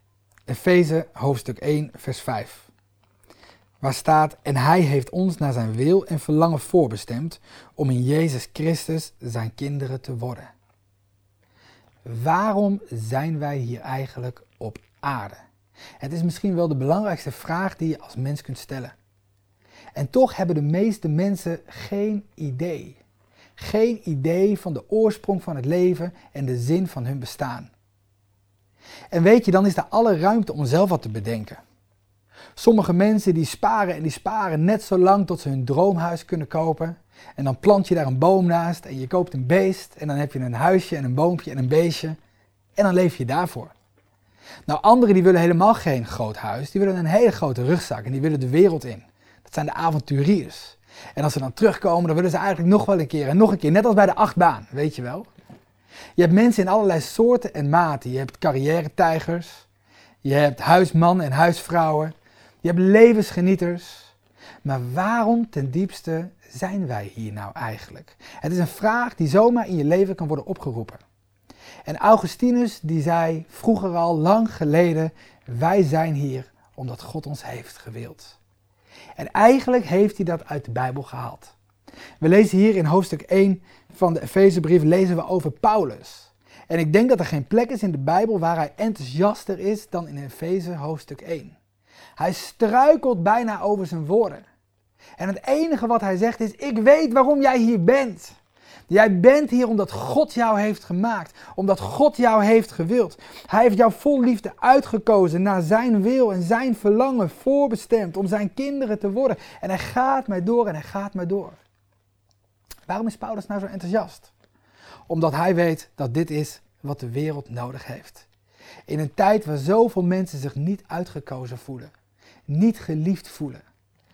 Efeze hoofdstuk 1, vers 5. Waar staat: En hij heeft ons naar zijn wil en verlangen voorbestemd om in Jezus Christus zijn kinderen te worden. Waarom zijn wij hier eigenlijk op aarde? Het is misschien wel de belangrijkste vraag die je als mens kunt stellen. En toch hebben de meeste mensen geen idee. Geen idee van de oorsprong van het leven en de zin van hun bestaan. En weet je, dan is er alle ruimte om zelf wat te bedenken. Sommige mensen die sparen en die sparen net zo lang tot ze hun droomhuis kunnen kopen. En dan plant je daar een boom naast en je koopt een beest en dan heb je een huisje en een boompje en een beestje. En dan leef je daarvoor. Nou, anderen die willen helemaal geen groot huis, die willen een hele grote rugzak en die willen de wereld in. Dat zijn de avonturiers. En als ze dan terugkomen, dan willen ze eigenlijk nog wel een keer en nog een keer. Net als bij de achtbaan, weet je wel. Je hebt mensen in allerlei soorten en maten. Je hebt carrière-tijgers. Je hebt huismannen en huisvrouwen. Je hebt levensgenieters. Maar waarom ten diepste zijn wij hier nou eigenlijk? Het is een vraag die zomaar in je leven kan worden opgeroepen. En Augustinus die zei vroeger al, lang geleden, wij zijn hier omdat God ons heeft gewild. En eigenlijk heeft hij dat uit de Bijbel gehaald. We lezen hier in hoofdstuk 1 van de Efezebrief lezen we over Paulus. En ik denk dat er geen plek is in de Bijbel waar hij enthousiaster is dan in Efeze hoofdstuk 1. Hij struikelt bijna over zijn woorden. En het enige wat hij zegt is: Ik weet waarom jij hier bent. Jij bent hier omdat God jou heeft gemaakt, omdat God jou heeft gewild. Hij heeft jou vol liefde uitgekozen naar zijn wil en zijn verlangen voorbestemd om zijn kinderen te worden. En hij gaat maar door en hij gaat maar door. Waarom is Paulus nou zo enthousiast? Omdat hij weet dat dit is wat de wereld nodig heeft. In een tijd waar zoveel mensen zich niet uitgekozen voelen, niet geliefd voelen.